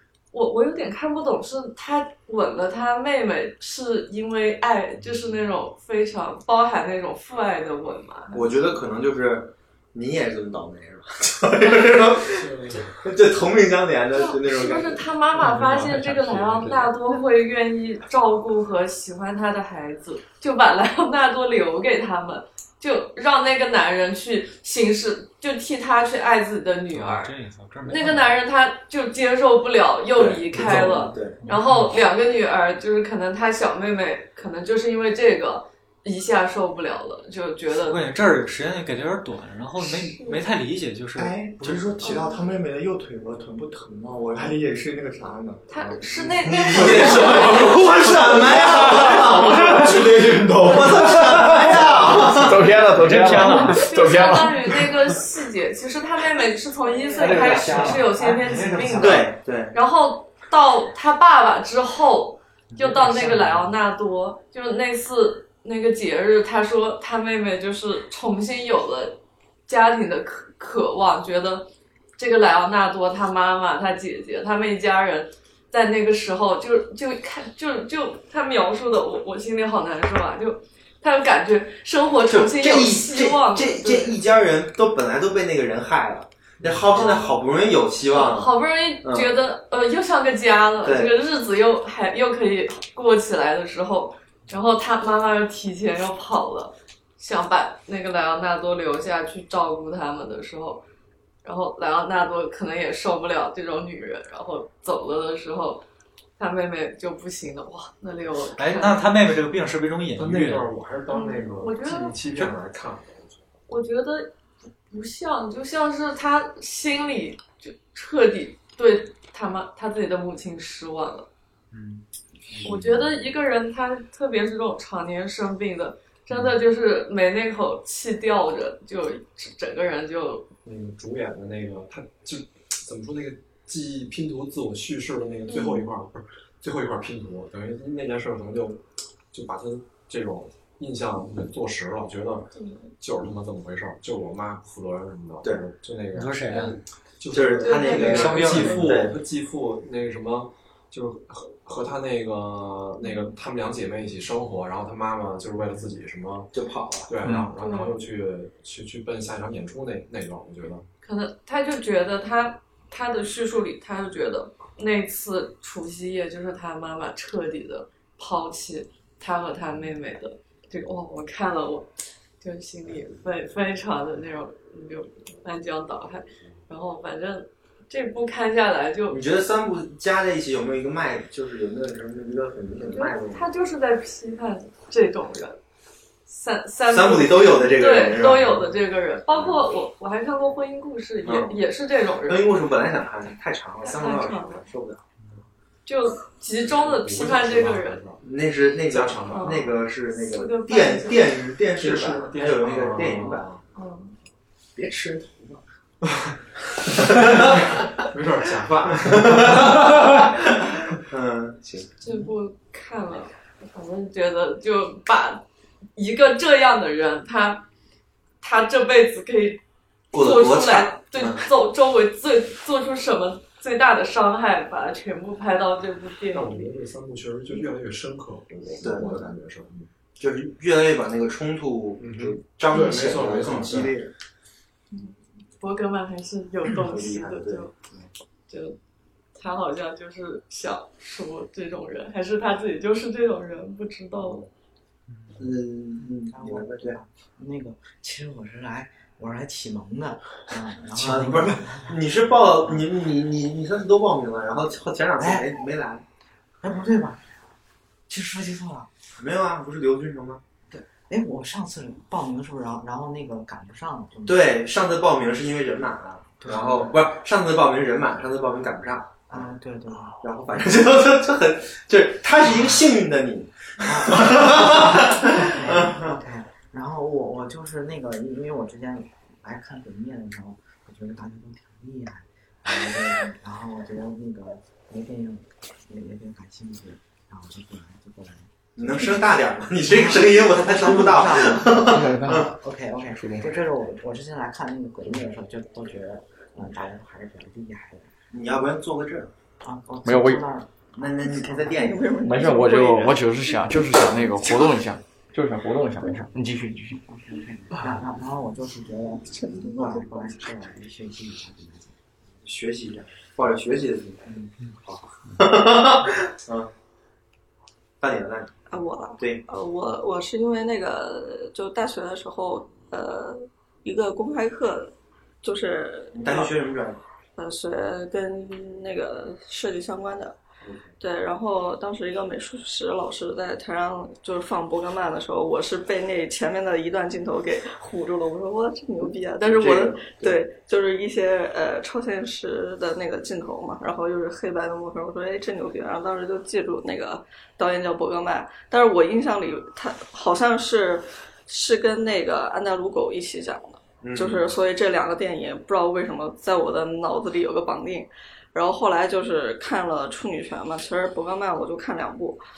我我有点看不懂，是她吻了她妹妹，是因为爱，就是那种非常包含那种父爱的吻吗？我觉得可能就是你也是这么倒霉是吧？ 就是这种就同病相怜的就那种是不感是觉。他妈妈发现这个莱昂纳多会愿意照顾和喜欢他的孩子，就把莱昂纳多留给他们，就让那个男人去行事，就替他去爱自己的女儿。这一层这儿没那个男人他就接受不了，又离开了。对，然后两个女儿就是可能他小妹妹可能就是因为这个一下受不了了，就觉我得感觉这儿时间也给的有点短，然后没没太理解，就是哎，不是说提到他妹妹的右腿和臀不疼吗？我还也是那个啥呢？他是那那 个我什哎么呀？剧烈运动，走偏了，走偏了，走 就偏相了。当于那个细节，其实他妹妹是从一岁开始是有先天疾病的，对对，然后到他爸爸之后，又到那个莱昂纳多，就是那次那个节日，他说他妹妹就是重新有了家庭的渴渴望，觉得这个莱昂纳多他妈妈、他姐姐他们一家人。在那个时候就，就看就就他描述的我，我心里好难受啊！就他就感觉生活重就新这有一希望，这这对这一家人都本来都被那个人害了，那好现在好不容易有希望了，好不容易觉得、呃又像个家了，嗯这对个日子又还又可以过起来的时候，然后他妈妈又提前又跑了，想把那个莱昂纳多留下去照顾他们的时候，然后莱昂纳多可能也受不了这种女人，然后走了的时候，他妹妹就不行了，哇，那里有哎，那他妹妹这个病是不是一种隐但那喻？段我还是当那嗯我觉个得记忆欺骗来看的。我觉得不像，就像是他心里就彻底对他妈他自己的母亲失望了。嗯，我觉得一个人他特别是这种常年生病的，真的就是没那口气吊着，就整个人就那个主演的那个，他就怎么说那个记忆拼图自我叙事的那个最后一块儿，最后一块儿拼图，等于那件事儿可能就就把他这种印象给坐实了，觉得就是他妈这么回事儿，就是我妈负责人什么的，对就那个你说谁啊就就是是他那个生病继父，对他继父那个什么。就是和和他那个那个，他们两姐妹一起生活，然后他妈妈就是为了自己什么就跑了，对，嗯然后然后然后嗯又去去去奔下一场演出那那段，我觉得可能他就觉得他他的叙述里，他就觉得那次除夕夜就是他妈妈彻底的抛弃他和他妹妹的这个，哇！我看了我就心里非非常的那种就翻江倒海，然后反正这部看下来就你觉得三部加在一起有没有一个脉，就是有没有什么一个很明显的脉络？他就是在批判这种人，三三三部里都有的这个人对，是吧都有的这个人，包括我我还看过《婚姻故事》，也、嗯也是这种人。因为为什么本来想看的，太长了，三个多小太长时受不了。就集中的批判这个人，那是那个长版那个是那个个半小电时电电电视视版，还有那个电影版。嗯，别吃 头发。没事儿，假发。嗯，行。这部看了，反正觉得就把一个这样的人，他他这辈子可以过得做多出来惨对嗯周周围最做出什么最大的伤害，把它全部拍到这部电但我影觉里。得这三部确实就越来越深刻，对我的感觉是，嗯就是越来越把那个冲突就彰显对的没错没错更激烈。伯格曼还是有东西的，对就就他好像就是想说这种人，还是他自己就是这种人，不知道。嗯嗯，我对那个，其实我是来我是来启蒙的，啊， 然后那，啊不个是，你是报你你你你三次都报名了，然后前两次没没来，哎不对吧？其实说记错了，没有啊，不是刘军成吗？哎，我上次报名的时候，然后然后那个赶不上了，就对，上次报名是因为人满了，然后不是上次报名人满，上次报名赶不上，啊，对对，然后反正就就就很就是他是一个幸运的你，对， 然后我我就是那个，因因为我之前来看鬼灭的时候，我觉得大家都挺厉害，然后然后我觉得那个那电影也也挺感兴趣，然后我就过来就过来。你能声大点儿吗？你这个声音我还听不 到。嗯 OK OK，就这是我我之前来看那个鬼灭的时候，就都觉得嗯，大家都还是比较厉害的。你要不然坐个这儿啊？哦没有我坐那儿那那你可以再垫 一个。没事，我就我只是想，就是想那个活动一下，就是想活动一下，没事。你继续，你继续。然后然后我就是觉得过来过来过来学习一下。学习一下，抱着学习的心态。嗯，好。 嗯，那你呢？那你啊，我啊对，呃，我我是因为那个，就大学的时候，呃，一个公开课，就是你大学学什么专业？呃，学跟那个设计相关的。对，然后当时一个美术史老师在台上就是放伯格曼的时候，我是被那前面的一段镜头给唬住了。我说哇，这牛逼啊！但是我这的个对，就是一些呃超现实的那个镜头嘛，然后又是黑白的幕后，我说哎这牛逼，然后当时就记住那个导演叫伯格曼，但是我印象里他好像是是跟那个安达鲁狗一起讲的，嗯就是所以这两个电影不知道为什么在我的脑子里有个绑定，然后后来就是看了《处女泉》嘛，其实伯格曼我就看两部，